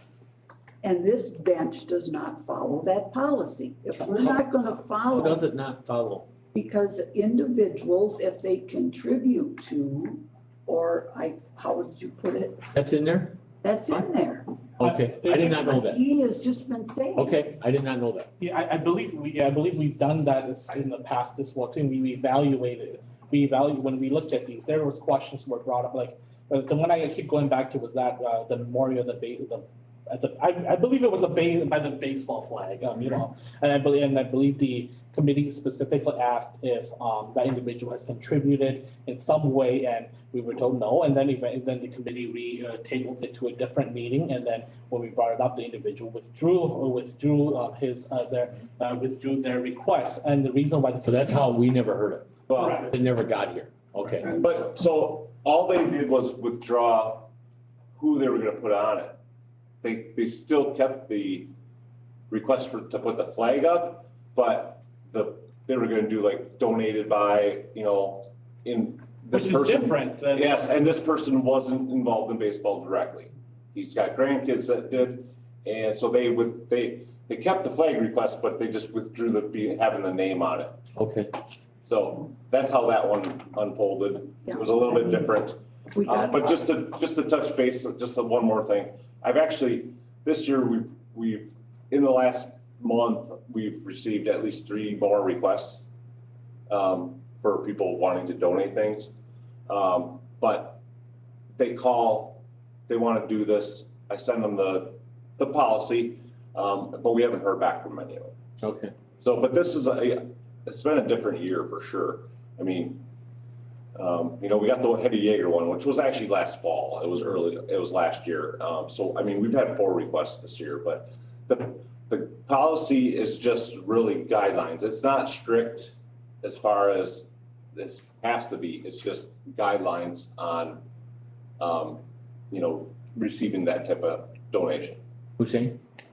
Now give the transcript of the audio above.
And this bench does not follow that policy. If we're not gonna How follow, does it not follow? because individuals, if they contribute to, or I, how would you put it? That's in there? That's in there. Okay, I did not know that. He has just been saying. Okay, I did not know that. Yeah, I, I believe we, I believe we've done that is- in the past as well, too. We evaluated, we evaluate, when we looked at these, there was questions were brought up, like, uh, the one I keep going back to was that, uh, the memorial, the ba- the, at the, I, I believe it was a ba- by the baseball flag, um, you know? And I believe, and I believe the committee specifically asked if, um, that individual has contributed in some way, and we were told no, and then even, then the committee re, uh, tabled it to a different meeting, and then when we brought it up, the individual withdrew, or withdrew uh, his, uh, their, uh, withdrew their request, and the reason why. the- So that's how we never heard it. Well, Correct. It never got here. Okay, but so all they did was withdraw who they were gonna put on it. They, they still kept the request for, to put the flag up, but the, they were gonna do like donated by, you know, in Which this is person. different than. Yes, and this person wasn't involved in baseball directly. He's got grandkids that did, and so they with, they, they kept the flag request, but they just withdrew the, be- having the name on it. okay. So that's how that one unfolded. It was a little bit different. We Uh, got- But just to, just to touch base, just a- one more thing. I've actually, this year, we've, we've, in the last month, we've received at least three more requests um, for people wanting to donate things. Um, But they call, they want to do this. I send them the, the policy, um, but we haven't heard back from any of them. Okay, So, but this is a, it's been a different year for sure. I mean, um, you know, we got the Hetty Jaeger one, which was actually last fall. It was early, it was last year. Um, so, I mean, we've had four requests this year, but the, the policy is just really guidelines. It's not strict as far as this has to be. It's just guidelines on, um, you know, receiving that type of donation. Hussein?